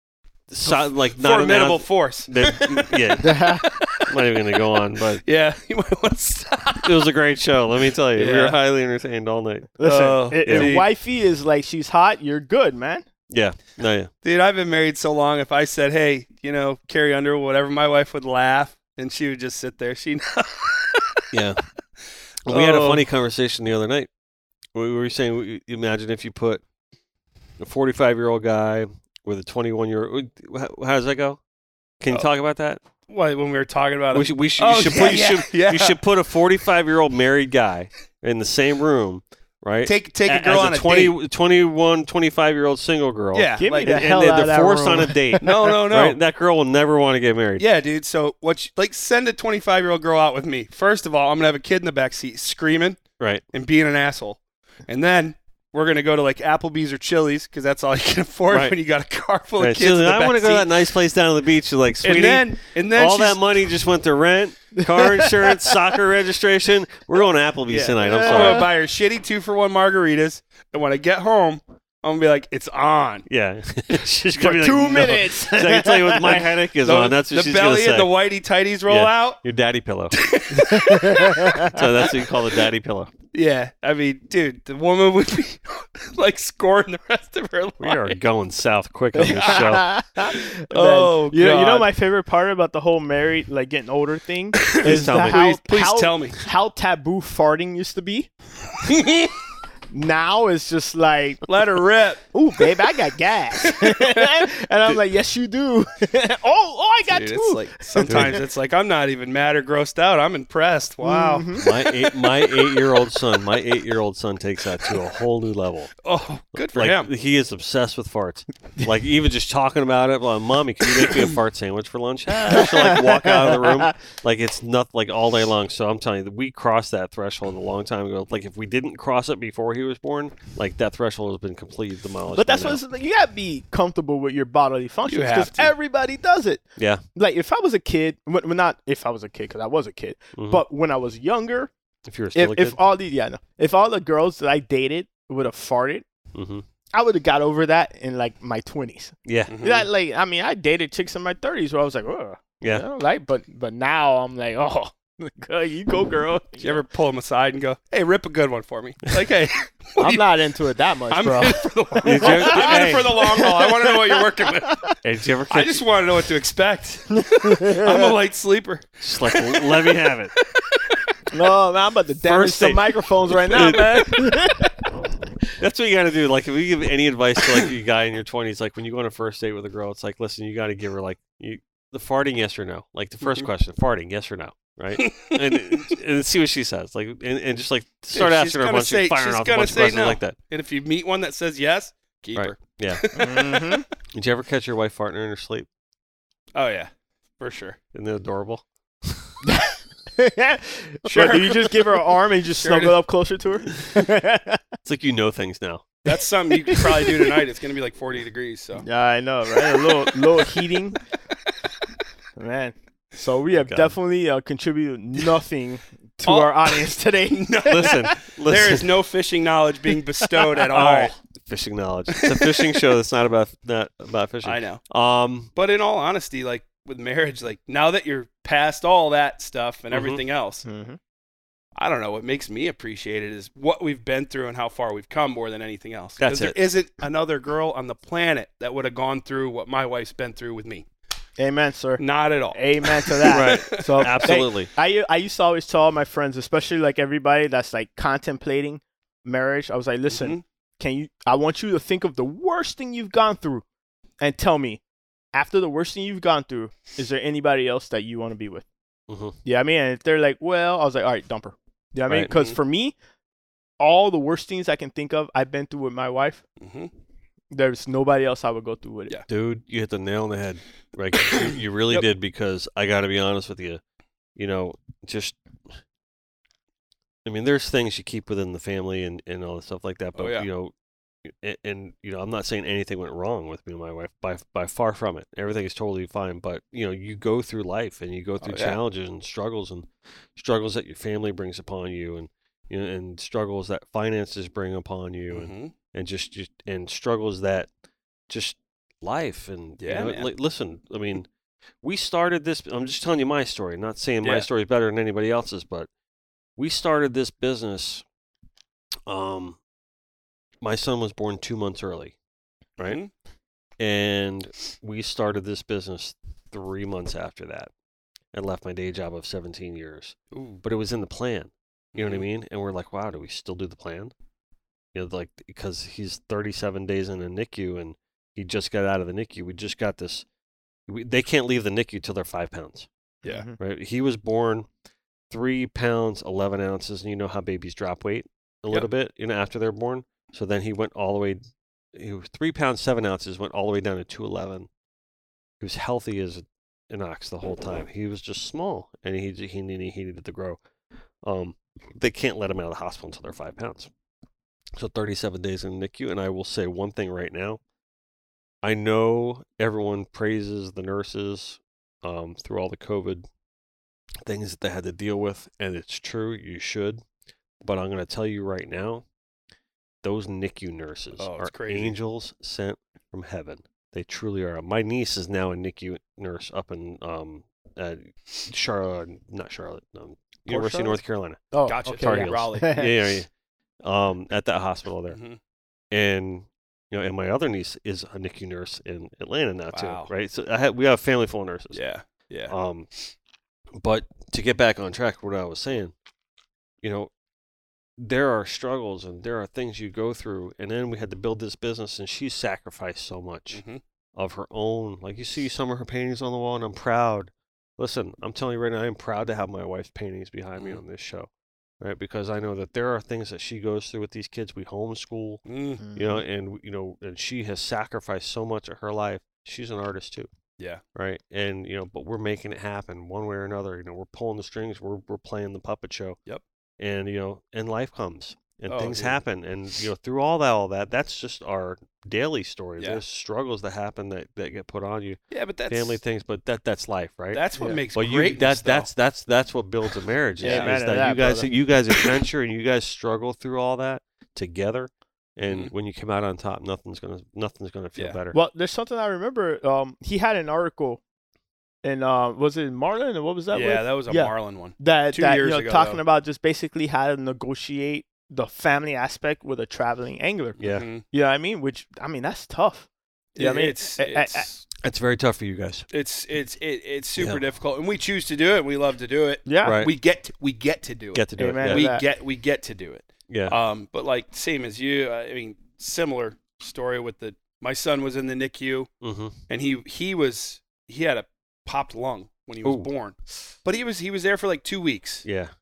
so, like not Formidable enough- force. they- yeah, I'm not even gonna go on. But Yeah, you might want to stop. it was a great show. Let me tell you, we were Yeah. highly entertained all night. Listen, Oh, if, if dude. wifey is like she's hot, you're good, man. Yeah, no, yeah. Dude, I've been married so long. If I said, "Hey, you know, Carrie Underwood," whatever, my wife would laugh, and she would just sit there. She, Yeah. We had a Oh. funny conversation the other night. We were saying, we- imagine if you put a 45 year old guy with a 21 year old. How how does that go? Can you Oh. talk about that? what when we were talking about We it, should, we should, Oh, you, should yeah, put, you, yeah, should, yeah. you should put a 45 year old married guy in the same room, right? take take a A- girl as on a 20, date. 21, 25 year old single girl. Yeah, Give me like, the And, hell and they're out of that forced room. on a date. no, no, no. Right? That girl will never want to get married. Yeah, dude. So what? You, like, send a 25 year old girl out with me. First of all, I'm gonna have a kid in the back seat screaming Right. and being an asshole, and then we're gonna go to like Applebee's or Chili's because that's all you can afford Right. when you got a car full right. of kids. She's in the like, I want want to go to that nice place down on the beach. You're like, sweetie. And then, and then all she's- that money just went to rent, car insurance, soccer registration. We're going to Applebee's Yeah. Uh, tonight. I'm I'm gonna sorry. buy her shitty two for one margaritas, and when I get home, I'm gonna be like, "It's on." Yeah, she's For gonna be like, two "No." minutes. She's like, I can tell you what my headache is on. That's what the she's gonna belly say. and the whitey tighties roll Yeah. out. Your daddy pillow. so that's what you call the daddy pillow. Yeah, I mean, dude, the woman would be like scoring the rest of her life. We are going south quick on this show. Man, Oh, you know, you know God. my favorite part about the whole married, like getting older thing is tell the me. how, Please- please how- tell me. how taboo farting used to be. now it's just like, Let her rip. ooh, babe, I got gas, and I'm like, yes, you do. oh, oh, I got Dude, two. it's like sometimes it's like I'm not even mad or grossed out. I'm impressed. Wow. My eight, my eight year old son, my eight year old son takes that to a whole new level. Oh, good for like him. he is obsessed with farts. Like even just talking about it, like, "Mommy, can you make me a fart sandwich for lunch?" Ah, She'll like walk out of the room. Like it's not like all day long. So I'm telling you, we crossed that threshold a long time ago. Like if we didn't cross it before he was born, like that threshold has been completely demolished. But by that's now. what it's- you gotta be comfortable with your bodily functions have because to. everybody does it. Yeah. Like if I was a kid, well, not if I was a kid because I was a kid, Mhm. but when I was younger, If you're If, still a if all the yeah, no. if all the girls that I dated would have farted, mm-hmm. I would have got over that in like my twenties. yeah, Mm-hmm. That like I mean I dated chicks in my thirties where I was like, oh, I yeah, don't like, but but now I'm like, oh, girl, you go, girl. Did you ever pull them aside and go, "Hey, rip a good one for me"? Like, hey, what do I'm you- not into it that much, I'm bro. in for the long Did you- haul. I'm hey. in for the long haul. I want to know what you're working with. Hey, did you ever I just want to know what to expect. I'm a light sleeper. just like let me have it? No, man, I'm about to damage First some date. microphones right now, man. That's what you got to do. Like, if you give any advice to like a guy in your twenties, like when you go on a first date with a girl, it's like, listen, you got to give her like you the farting, yes or no. Like the 1st Mm-hmm. question, farting, yes or no, right? and, and see what she says. Like, and, and just like start she's asking her a gonna bunch, say- of firing she's off a gonna bunch of say questions no. like that. And if you meet one that says yes, keep Right. her. Yeah. Mhm. Did you ever catch your wife farting in her sleep? Oh yeah, for sure. Isn't that adorable? sure. do you just give her an arm and you just Sure snuggle do. up closer to her? It's like you know things now. That's something you could probably do tonight. It's gonna be like 40 degrees. So yeah, I know, right? A little, little heating, man. So we have God. definitely uh, contributed nothing to Oh. our audience today. Listen, listen. there is no fishing knowledge being bestowed at all. right. fishing knowledge. It's a fishing show that's not about not about fishing. I know. Um, But in all honesty, like with marriage, like now that you're past all that stuff and Mhm. everything else, Mhm. I don't know. What makes me appreciate it is what we've been through and how far we've come more than anything else. That's Because it. There isn't another girl on the planet that would have gone through what my wife's been through with me. Amen, sir. Not at all. Amen to that. Right. So hey, absolutely. I I used to always tell all my friends, especially like everybody that's like contemplating marriage. I was like, listen, Mhm. can you? I want you to think of the worst thing you've gone through, and tell me, after the worst thing you've gone through, is there anybody else that you want to be with? Mhm. Yeah, I mean, and if they're like, well, I was like, all right, dumper. Yeah, I mean, Right. because Mhm. for me, all the worst things I can think of, I've been through with my wife. Mhm. There's nobody else I would go through with it. Yeah. Dude, you hit the nail on the head. Right. you, you really Yep. did because I got to be honest with you. You know, just I mean, there's things you keep within the family and and all the stuff like that, Oh, but yeah. you know, and, and you know, I'm not saying anything went wrong with me and my wife by by far from it. Everything is totally fine, but you know, you go through life and you go through Oh, yeah. challenges and struggles and struggles that your family brings upon you and you know, and struggles that finances bring upon you and Mhm. and just, just and struggles that just life and you Yeah, know, man. li- listen i mean we started this i'm just telling you my story not saying my Yeah. story is better than anybody else's but we started this business um my son was born two months early right Mhm. and we started this business three months after that and left my day job of 17 years Ooh. but it was in the plan. You know Mhm. what I mean? And we're like, wow, do we still do the plan? You know, like because he's 37 days in a NICU and he just got out of the NICU. We just got this. We, they can't leave the NICU till they're five pounds, Yeah. Mhm. right? He was born three pounds 11 ounces, and you know how babies drop weight a Yep. little bit, you know, after they're born. So then he went all the way. He was three pounds seven ounces, went all the way down to 211. He was healthy as an ox the whole time. He was just small, and he he he needed, he needed to grow um, they can't let him out of the hospital until they're five pounds. So 37 days in the NICU. And I will say one thing right now. I know everyone praises the nurses um, through all the COVID things that they had to deal with. And it's true, you should. But I'm going to tell you right now those NICU nurses Oh, it's are crazy. angels sent from heaven. They truly are. My niece is now a NICU nurse up in um, uh, Charlotte, not Charlotte, um, University of Charlotte? North Carolina Oh, Gotcha. okay, Tar yeah. Heels. Raleigh. yeah, yeah, yeah. Um, at that hospital there, Mhm. and you know, and my other niece is a NICU nurse in Atlanta now Wow. too, right? So I had, we have a family full of nurses. Yeah. Yeah. Um, but to get back on track, what I was saying, you know, there are struggles and there are things you go through, and then we had to build this business, and she sacrificed so much Mhm. of her own. Like you see some of her paintings on the wall, and I'm proud. Listen, I'm telling you right now, I'm proud to have my wife's paintings behind me Mhm. on this show, right? Because I know that there are things that she goes through with these kids. We homeschool, Mm. Mhm. you know, and you know, and she has sacrificed so much of her life. She's an artist too, Yeah. right? And you know, but we're making it happen one way or another. You know, we're pulling the strings. We're we're playing the puppet show. Yep. And you know, and life comes, and Oh, things dude. happen and you know through all that all that that's just our daily stories Yeah. there's struggles that happen that, that get put on you Yeah, but that's family things but that that's life right That's what Yeah. makes but you greatness, that's though. that's that's that's what builds a marriage is- Yeah, is, amen to that, that, you guys brother. you guys adventure and you guys struggle through all that together and Mhm. when you come out on top nothing's gonna nothing's gonna feel Yeah. better Well, there's something I remember. Um, he had an article, and uh, was it Marlon? or What was that? yeah, with? that was a yeah. Marlin one. that two that years you know ago, talking though. about just basically how to negotiate the family aspect with a traveling angler. yeah Mhm. You know what I mean? Which I mean that's tough. Yeah, I mean, it's I- I- it's it's very tough for you guys it's it's it, it's super Yeah. difficult, and we choose to do it. We love to do it. Yeah. Right. We get to, we get to do it. get to do Amen. it we yeah, that. get we get to do it. yeah. Um, but like same as you, uh, I mean, similar story with the my son was in the NICU Mhm. and he he was he had a popped lung when he was Ooh. born, but he was he was there for like two weeks. yeah